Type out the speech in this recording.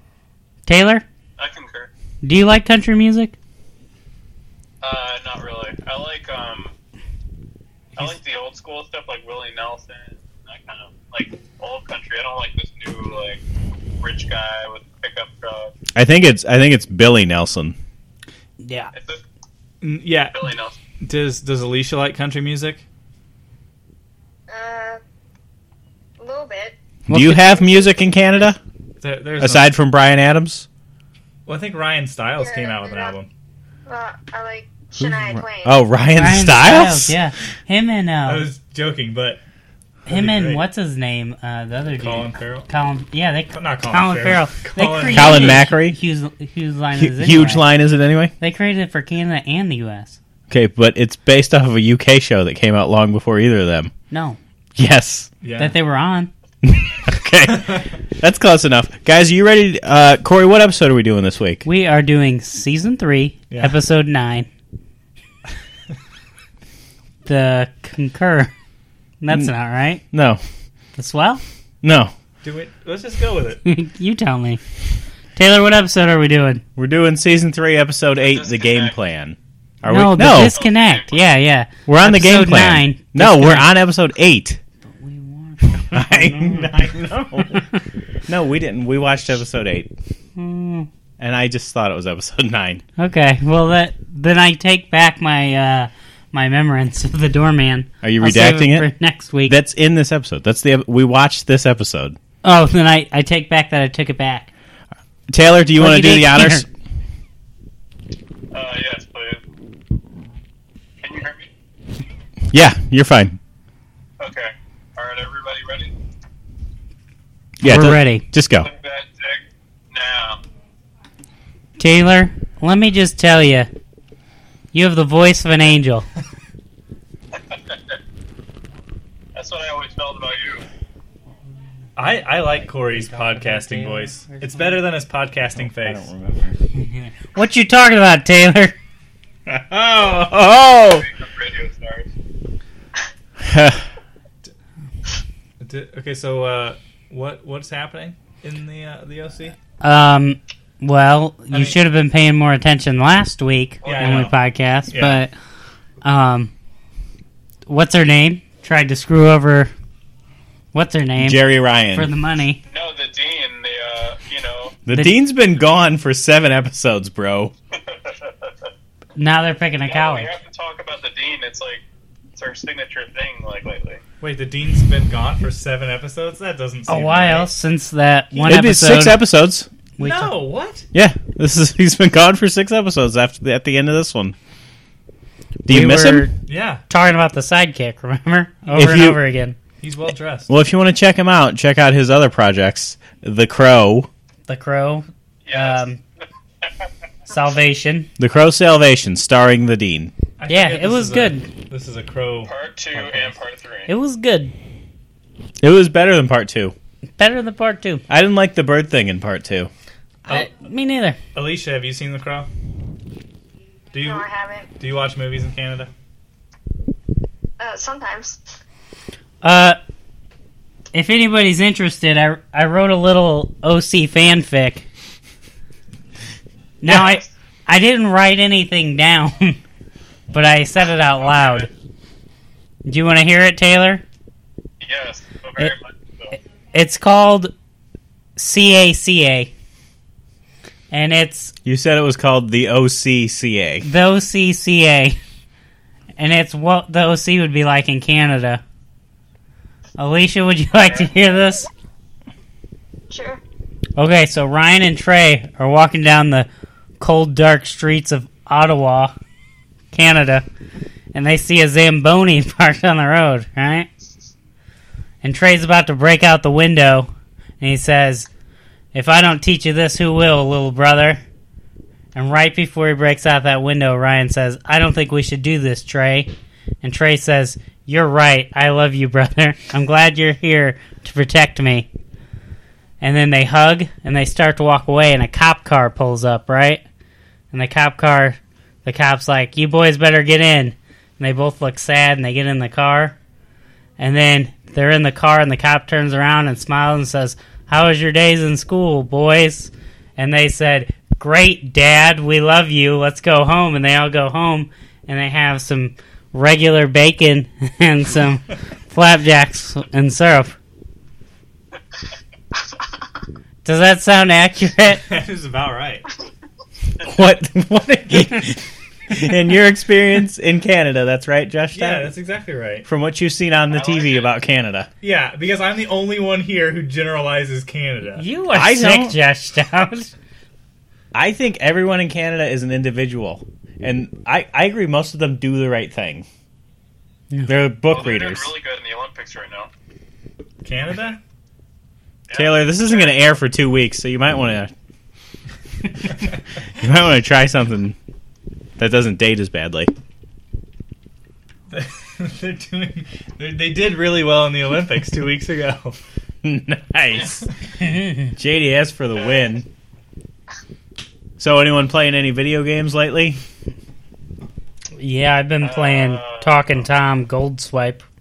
Taylor, I concur. do you like country music? Uh, not really. I like um, I like the old school stuff, like Willie Nelson, that kind of like old country. I don't like this new like rich guy with a pickup truck. I think it's I think it's Billy Nelson. Yeah. It's a N- Yeah. Billy Nelson. Does Does Alicia like country music? Uh, a little bit. Do you have music in Canada There, there's no- aside from Brian Adams? well, I think Ryan Stiles came out with an album. Uh, I like Shania Twain. Oh, Ryan, Styles? Yeah, him and I uh, was joking, but him be and great. what's his name? Uh, the other Colin dude, Farrell. Colin. Yeah, they Not Colin Colin Farrell. Farrell. Colin- They Colin created Macri? Hughes, Hughes line Hu- is in huge Iraq. line, is it anyway? They created it for Canada and the U.S. Okay, but it's based off of a UK show that came out long before either of them. No, Yes. Yeah. that they were on. Okay, that's close enough, guys. Are you ready? Uh, Corey, what episode are we doing this week? We are doing season three, Yeah. episode nine. the concur. That's not right. No, The swell. no, Do it. Let's just go with it. you tell me. Taylor, what episode are we doing? we're doing season three, episode eight, the game plan. Are no, we? the No, disconnect. Yeah, yeah. we're on the game episode plan. nine. no, we're on episode eight. I, I know. no, we didn't. We watched episode eight, Hmm. and I just thought it was episode nine. Okay, well that then I take back my uh, my remembrance of the doorman. Are you I'll save redacting it? for next week? That's in this episode. That's the ep- we watched this episode. oh, then I, I take back that I took it back. Taylor, do you want to do the honors? Uh, yes, please. Can you hear me? Yeah, you're fine. Okay. All right, everybody ready? Yeah, We're ju- ready. Just go. Look that dick now. Taylor, let me just tell you, you have the voice of an angel. That's what I always felt about you. I, I like Corey's podcasting voice. It's better than his podcasting face. remember. What you talking about, Taylor? Oh, Oh. Become radio stars. D- okay. So uh, what what's happening in the uh, the OC? Um, well, you mean- Oh, should have been paying more attention last week Yeah, I when we know. podcast, Yeah. but um, what's her name? Tried to screw over. What's her name Jerry for the Ryan. money? No, the dean, the, uh, you know. The dean's been gone for seven episodes, bro. Now they're picking a Yeah, we coward. have to talk about the dean. It's like, it's her signature thing, like, lately. Wait, the dean's been gone for seven episodes. That doesn't seem A while Right. since that one It'd be episode. six episodes. we no, what? Yeah, this is he's been gone for six episodes after the, at the end of this one. Do you We miss were- him? Yeah, Talking about the sidekick, remember? Over If and you- over again. he's well dressed. Well, if you want to check him out, check out his other projects: The Crow, The Crow, Yes. um, Salvation. The Crow Salvation, starring the Dean. I yeah, forget it this was is a- good. this is a crow. part two podcast. and part three. It was good. It was better than part two. Better than part two. I didn't like the bird thing in part two. Oh. I, me neither. Alicia, have you seen the crow? Do you No, I haven't. do you watch movies in Canada? Uh, sometimes. Uh, if anybody's interested, I, I wrote a little OC fanfic. Now I I didn't write anything down, but I said it out loud. Do you want to hear it, Taylor? Yes, so very It- much so. It's called CACA, and it's You said it was called the OCCA. the OCCA, and it's what the OC would be like in Canada. Alicia, would you like to hear this? Sure. Okay, so Ryan and Trey are walking down the cold, dark streets of Ottawa, Canada, and they see a Zamboni parked on the road, right? And Trey's about to break out the window, and he says, If I don't teach you this, who will, little brother? And right before he breaks out that window, Ryan says, I don't think we should do this, Trey. And Trey says, You're right. I love you, brother. I'm glad you're here to protect me and then they hug and they start to walk away and a cop car pulls up right and the cop car the cop's like you boys better get in and they both look sad and they get in the car and then they're in the car and the cop turns around and smiles and says how was your days in school boys and they said great dad we love you let's go home and they all go home and they have some regular bacon and some flapjacks and syrup does that sound accurate that is about right. What? What? in your experience in Canada, that's right, Josh. Yeah, Stein? that's exactly right. from what you've seen on the like TV it. about Canada. Yeah, because I'm the only one here who generalizes Canada. You are I sick, don't- Josh Stout. I think everyone in Canada is an individual, and I, I agree. Most of them do the right thing. They're book Well, they're doing readers. really good in the Olympics right now. Canada? Yeah. Taylor, this isn't going to air for two weeks, so you might want to you might want to try something that doesn't date as badly. they're doing. They they did really well in the Olympics two weeks ago. nice, JD asked for the win. So, anyone playing any video games lately? yeah, I've been playing Uh, Talking Tom Gold Swipe.